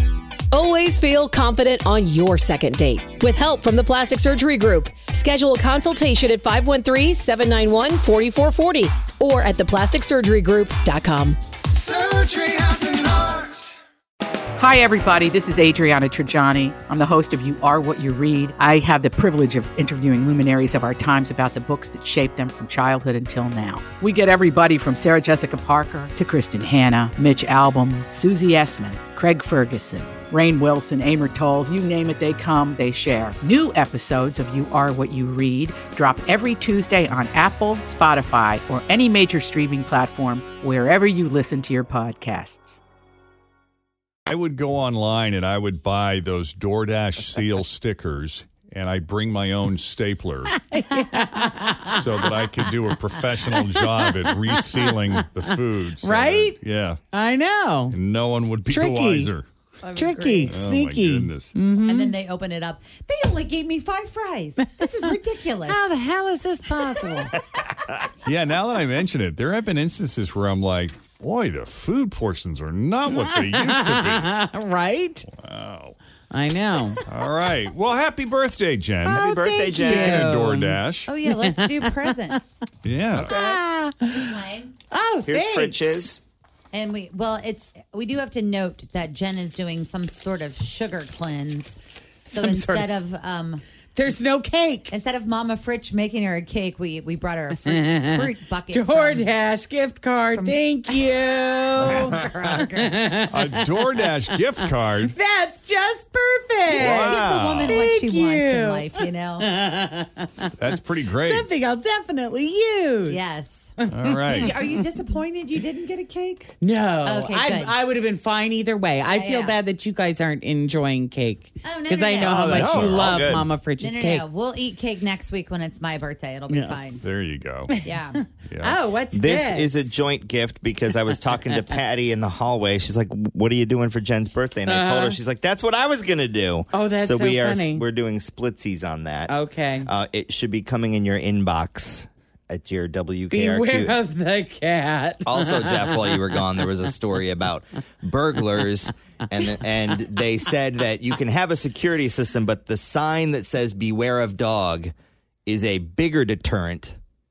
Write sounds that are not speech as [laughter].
Always feel confident on your second date. With help from the Plastic Surgery Group, schedule a consultation at 513-791-4440 or at theplasticsurgerygroup.com. Surgery has an art. Hi, everybody. This is Adriana Trajani. I'm the host of You Are What You Read. I have the privilege of interviewing luminaries of our times about the books that shaped them from childhood until now. We get everybody from Sarah Jessica Parker to Kristen Hanna, Mitch Albom, Susie Essman, Craig Ferguson, Rain Wilson, Amor Tolls, you name it, they come, they share. New episodes of You Are What You Read drop every Tuesday on Apple, Spotify, or any major streaming platform wherever you listen to your podcasts. I would go online and I would buy those DoorDash [laughs] seal stickers and I bring my own stapler so that I could do a professional job at resealing the food. so that- Right? yeah. I know. And no one would be Tricky. the wiser. Tricky, Oh my sneaky. goodness. And then they open it up. They only gave me five fries. This [laughs] is ridiculous. How the hell is this possible? Yeah, now that I mention it, there have been instances where I'm like, boy, the food portions are not what they used to [laughs] right? Wow. I [laughs] know. be. All right. Well, happy birthday, Jen. Happy birthday, Oh, thank Jen. you. birthday, DoorDash. Oh yeah, let's [laughs] do presents. Yeah. Oh, Here's thanks. French's. And we well, it's we do have to note that Jen is doing some sort of sugar cleanse. So Some sort instead of, um There's no cake. instead of Mama Fritch making her a cake, we we brought her a [laughs] fruit, fruit bucket. from- DoorDash gift card. Thank [laughs] you. A [laughs] DoorDash gift card. That's just perfect. Give the woman what she Thank wants you. in life, you know. That's pretty great. [laughs] Something I'll definitely use. Yes. All right. Are you disappointed you didn't get a cake? No, Okay, I, good. I would have been fine either way. I feel yeah. bad that you guys aren't enjoying cake Oh, no, because no, I no. know how Oh, much no, you all love good. Mama Fritch's No, no, cake. no. We'll eat cake next week when it's my birthday. It'll be Yes. [laughs] fine. There you go. Yeah. Oh, what's This is this? a joint gift because I was talking to Patty in the hallway. She's like, "What are you doing for Jen's birthday?" And I told her, she's like, "That's what I was gonna do." Oh, that's so we funny. are we're doing splitsies on that. okay. uh, it should be coming in your inbox at your WKRQ. Beware of the cat. also, Jeff, while you were gone, there was a story about burglars, and and they said that you can have a security system, but the sign that says "Beware of dog" is a bigger deterrent